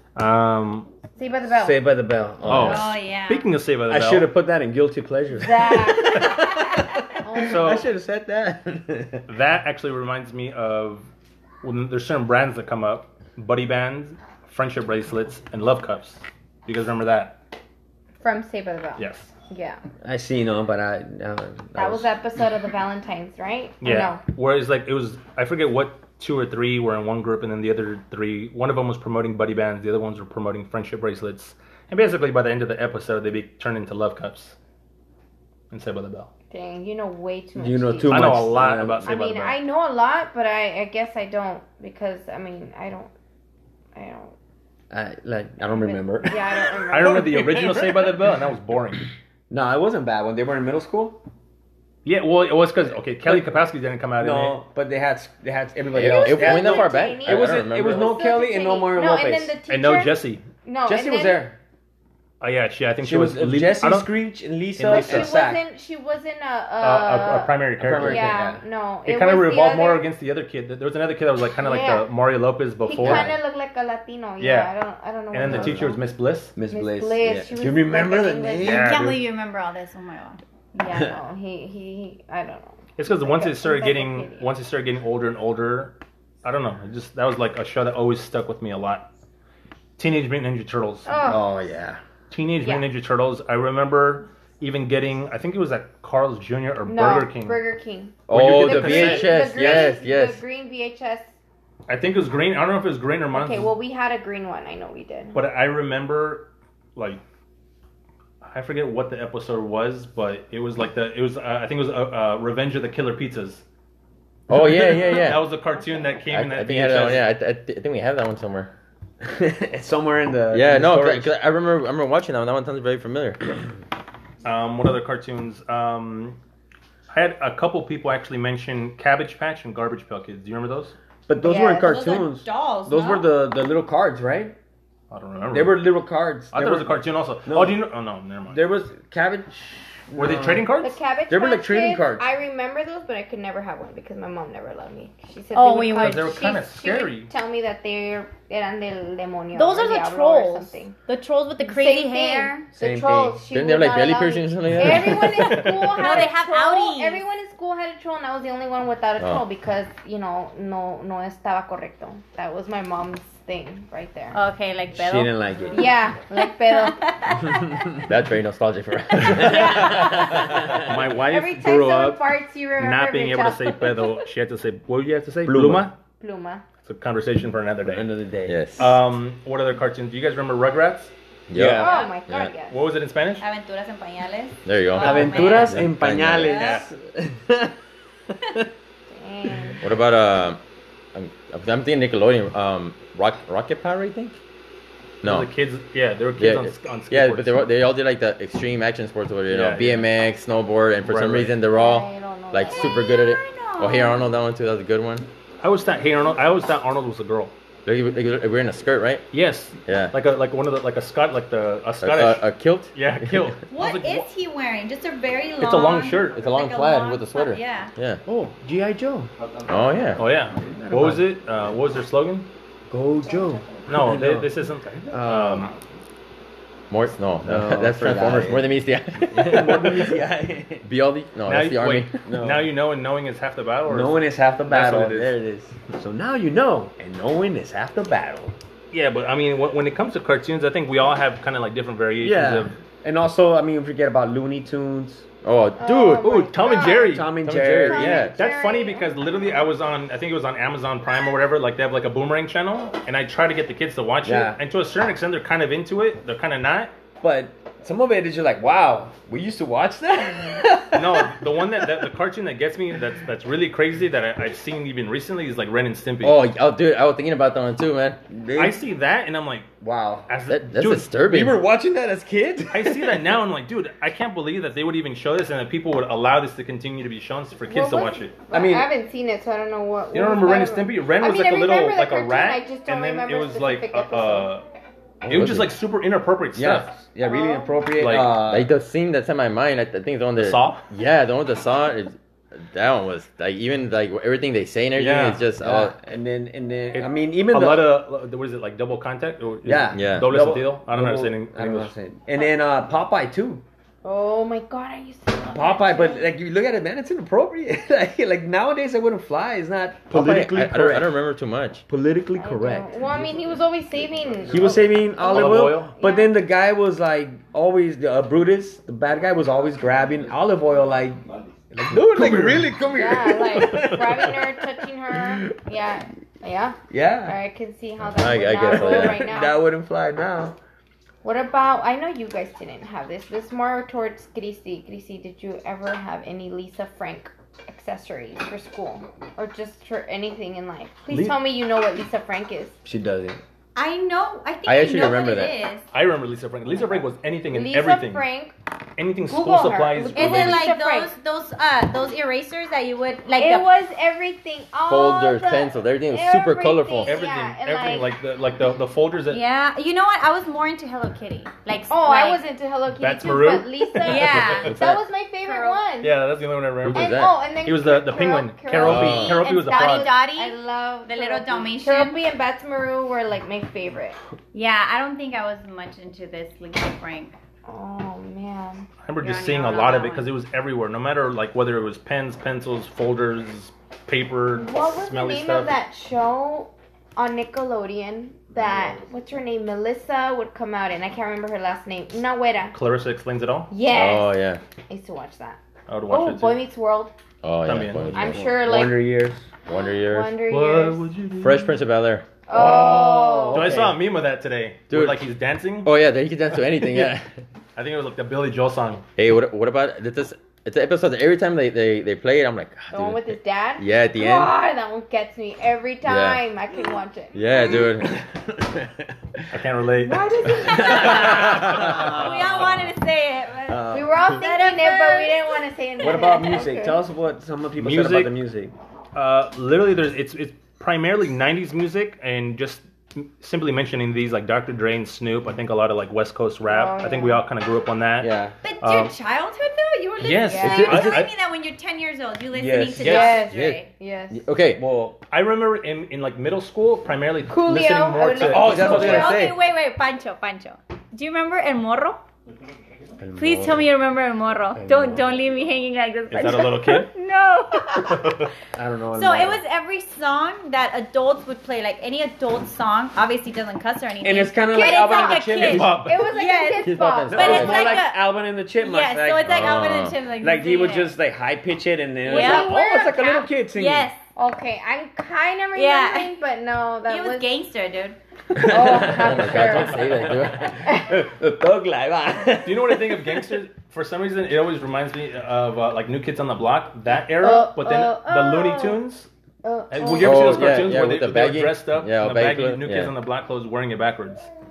Um, See by the bell. Saved by the Bell. oh, Oh, yeah. Speaking of Save by the I Bell, should have put that in guilty pleasure. That- Oh, So- I should have said that. That actually reminds me of when there's certain brands that come up: buddy bands, friendship bracelets, and love cups. You guys remember that? from Saved by the Bell. Yes. Yeah. I seen them, but I. No, That was the episode of the Valentines, right? Or Yeah. No. Where it's like it was I forget what two or three were in one group and then the other three one of them was promoting buddy bands, the other ones were promoting friendship bracelets. And basically by the end of the episode they be turned into love cups. And Saved by the Bell. Dang, you know way too much. You know detail. too I know much, a lot yeah. about I Saved by the mean, Bell. I know a lot, but I, I guess I don't because I mean, I don't, I don't. I, like, I don't remember. Yeah, I don't remember. I remember the original Saved by the Bell and that was boring. No, it wasn't bad when they were in middle school. Yeah, well it was because okay, Kelly Kapowski didn't come out in it. No, but they had they had everybody It else. was They had- went that far back? It I don't was- it remember. was no- Still Kelly and no Titanic. Mario no, and Lopez. then the teacher. And no Jesse. No, Jesse and was then there. Oh yeah, she I think She was, lead- I Jesse don't- Screech and Lisa, But and But Lisa. she Yeah. Zach. wasn't. She wasn't a. uh, a, a, a primary character. primary- Yeah, yeah. no. It kind of was the revolved more other- against the other kid. There was another kid that was like kind of like Yeah. the Mario Lopez He before, kind of looked like a Latino. Yeah. Yeah. I don't. I don't know. and then the what teacher was Miss Bliss. Miss Miss Bliss. Bliss, yeah. she Do was you remember like the an name? English- I Yeah, can't dude. believe you remember all this. Oh my god. Yeah, no. He, he. I don't know. It's because once it started getting encyclopedia. once it started getting older and older, I don't know. It just that was like a show that always stuck with me a lot. Teenage Mutant Ninja Turtles. Oh, Oh yeah. Teenage yeah. Mutant Ninja Turtles. I remember even getting. I think it was at Carl's Jr. or no. Burger King. Burger King. oh, The the green- VHS. green, yes, yes. The green VHS. I think it was green. I don't know if it was green or mine. Okay, well, we had a green one. I know we did. But I remember, like, I forget what the episode was, but it was like the it was uh, I think it was uh, uh, Revenge of the Killer Pizzas. Oh yeah, yeah, that yeah. was the cartoon that came I, in that I think I had that one. VHS. Yeah, I, th- I, th- I think we have that one somewhere. it's somewhere in Uh, the Yeah, in the no, storage. 'cause I remember. I remember watching that one. That one sounds very familiar. Um, what other cartoons? Um, I had a couple people actually mention Cabbage Patch and Garbage Pail Kids. Do you remember those? but those Yeah, weren't Those are cartoons. Those, dolls. no? were the, the little cards, right? I don't remember. They were little cards. I thought There it was were- a cartoon also. No. Oh, do you know? Oh no, never mind. There was cabbage. were they no. trading The cards? cabbage. They were like Patch trading Kids, cards. I remember those, but I could never have one because my mom never allowed me. She said. Oh, they we would would- cause- They were she- kinda she would scary. Tell me that they're eran del demonio. Those or are the Diablo or trolls. something. The trolls with the crazy Same thing. hair. Same the trolls. thing. She Didn't they have would like not belly allow me- piercing or something? Like that? Everyone in school had No, they a have troll. outies. Everyone in school had a troll, and I was the only one without a Oh. troll because you know no no estaba correcto. That was my mom's thing right there. Okay, like She Beto. didn't like it. yeah, like pedo. That's very nostalgic for us. My wife Every time grew someone up farts, you remember not being your able to say childhood. pedo. She had to say what did you have to say? Pluma. pluma. It's a conversation for another day. Another day. yes. Um, what other cartoons? Do you guys remember Rugrats? yeah. Oh my god, yes. What was it in Spanish? Aventuras en pañales. There you go. Uh, Aventuras man. en pañales. Dang. What about uh? I'm, I'm thinking Nickelodeon. Um, Rock, Rocket Power, I think. No. The kids. Yeah, there were kids Yeah, on, sk- on skateboards. yeah, but they, were, they all did like the extreme action sports over you know, Yeah, yeah. BMX, snowboard, and for Right, some right. reason they're I all don't know like that. super good at it. Hey, Arnold. Oh, hey Arnold, that one too. That was a good one. I always thought. Hey Arnold. I always thought Arnold was a girl. Like, like, like, we're in a skirt, right? Yes. Yeah. Like a like one of the like a Scot like the a A, Scottish. a, a kilt. yeah, kill. What is he wearing? Just a very long. It's a long shirt. It's a long like a plaid long with a pla- sweater. yeah. Yeah. Oh, G.I. Joe. Oh yeah. Oh yeah. What was it? Uh, what was their slogan? Go Joe. No, they, this isn't. Um, More no, No, that's for that, Transformers. yeah. More than meets the eye. More than meets the eye. Beyond the no, now, Oh, that's the you, army. wait, No. now you know, and knowing is half the battle. Or Knowing is half the That's battle. what it is. There it is. So now you know, and knowing is half the battle. yeah, but I mean, when, when it comes to cartoons, I think we all have kind of like different variations Yeah. of. And also, I mean, forget about Looney Tunes, Oh, dude. Oh, Ooh, my Tom and God. Jerry. Tom and Tom and Jerry. Jerry. Yeah, Yeah. that's funny Jerry. because literally I was on, I think it was on Amazon Prime or whatever. Like they have like a boomerang channel, and I try to get the kids to watch Yeah. it. And to a certain extent, they're kind of into it. They're kind of not. But some of it is just like, wow, we used to watch that. No, the one that, that the cartoon that gets me that's that's really crazy that I, I've seen even recently is like Ren and Stimpy. Oh, oh, dude, I was thinking about that one too, man. They- I see that and I'm like, wow. as That, that's dude, disturbing. We were watching that as kids. I see that now. and I'm like, dude, I can't believe that they would even show this and that people would allow this to continue to be shown for kids What to was- watch it. I mean- I haven't seen it, so I don't know what. You what don't was remember Ren and that about. Stimpy? Ren I was mean, like I a little remember the like a cartoon, rat, I just don't and then it remember was like specific a, uh, it was just like super inappropriate Yeah. stuff. Yeah, really Oh. inappropriate. Like- uh, like the scene that's in my mind. I, I think the one that Saw? Yeah, the one with the saw. Is, that one was like even like everything they say and everything Yeah. is just yeah, oh uh, and then and then It- I mean even a the, lot of uh, what is it like double contact? Or, Yeah. Yeah. Doble Double- sentido? I don't know how to say it in I don't know how to English. say it. And then uh, Popeye too. Oh my god, I used to. Love Popeye, that but show. like you look at it, man, it's inappropriate. like, like nowadays, I wouldn't fly. It's not Politically I, I, don't, I correct. don't remember too much. politically I don't- Well, I mean, he was always saving. He was saving olive, Olive oil, oil? but Yeah. then the guy was like always the uh, Brutus, the bad guy was always grabbing olive oil, like, like dude, like really, come here. Yeah, like grabbing her, touching her. Yeah, yeah. yeah, I can see how that I- would I not guess so, go yeah. right now. that wouldn't fly now. What about? I know you guys didn't have this. This is more towards Chrissy. Chrissy, did you ever have any Lisa Frank accessories for school or just for anything in life? Please Li- tell me you know what Lisa Frank is. She doesn't. I know. I think I I actually know remember what it that. is. I remember Lisa Frank. Lisa Frank was anything and Lisa everything. Frank. Anything school Google her. supplies. Is it Is related. it like Lisa those Frank. those uh those erasers that you would like? it the, was everything. All Folders, the- pencils, everything was super colorful. everything, everything, yeah, and everything like, the like the, the folders that yeah. You know what? I was more into Hello Kitty. Like Oh, I like- was into Hello Kitty Bats too, Maru? but Lisa. Yeah. that was my favorite Carol. one. Yeah, that's the only one I remember. Who's And, that? oh, and then He was the- the Carol- penguin. Carol- Carol- Keropi, Oh. Keropi And was a Dotty fraud. Dotty. I love The little Keropi. Dalmatian. Keropi and Bats Maru were like my favorite. Yeah, I don't think I was much into this Lisa Frank. Oh man. I remember You're just on seeing your a own lot on of it that because it was everywhere. No matter like whether it was pens, pencils, folders, paper, What was smelly the name stuff. of that show on Nickelodeon that Mm. what's her name Melissa would come out and I can't remember her last name. Nawera. Clarissa explains it all. Yes. Oh yeah. I used to watch that. I would watch Oh, it. Boy Too. Meets World. Oh yeah. También. Wonder, I'm sure like Wonder Years. Wonder Years. Wonder What Years. would you do? Fresh Prince of Bel Air. Oh. Dude, I Okay. saw a meme of that today. Dude, Dude. like he's dancing. Oh yeah, they can dance to anything. Yeah. I think it was like the Billy Joel song. hey, what what about this? It's an episode that every time they they they play it, I'm like. ah, The one dude. with his dad. Yeah, at the end. God, that one gets me every time. I can watch it. Yeah, dude. I can't relate. Why does it? we all wanted to say it, but Uh, we were all thinking Let it it, but we burst. didn't want to say it. What about music? Okay. Tell us what some of the people said Music. about the music. Uh, literally, there's it's it's primarily '90s music, and just m- simply mentioning these like Dr. Dre and Snoop. I think a lot of like West Coast rap. Oh, I think yeah. we all kind of grew up on that. Yeah. but Um, your childhood though, you were listening. Yes, Yeah. to, you're I- telling I- me that when you're 10 years old, you're listening Yes. to Yes. Dr. Dre. Yes. Okay. Well, I remember in, in like middle school, primarily Coolio, listening I more would to. listen- Oh, that's what I was gonna okay, say. wait, wait, Pancho, Pancho. Do you remember El Morro? Please tell me you remember El Morro. don't don't leave me hanging like this. Is that a little kid? no. I don't know. so it was every song that adults would play, like any adult song. Obviously, doesn't cuss or anything. And it's kind of Kid, like it's Alvin like and the a Chipmunks. kid. Pop. It was like Yes. a He's kid's ball. fucking But Oh, it's more like like a- Alvin and the Chipmunks. yes, so it's like Oh. Alvin and Chip. Like, Like he singing would it. just like high pitch it and then Yeah. it's like, oh, it's like a little kid singing. Yes, Okay, I'm kind of remembering, Yeah. but no, that he was, gangster, dude. Oh my god, don't say that, Thug life. ah. Do you know what I think of gangsters? For some reason, it always reminds me of uh, like New Kids on the Block, that era. Oh, but then oh, the Looney oh. Tunes. Oh, And oh. Would you ever see Oh, those yeah, cartoons yeah, where with they, they were the baggy- dressed up yeah, in the baggy baggy New clothes, Kids yeah. on the Block clothes, wearing it backwards?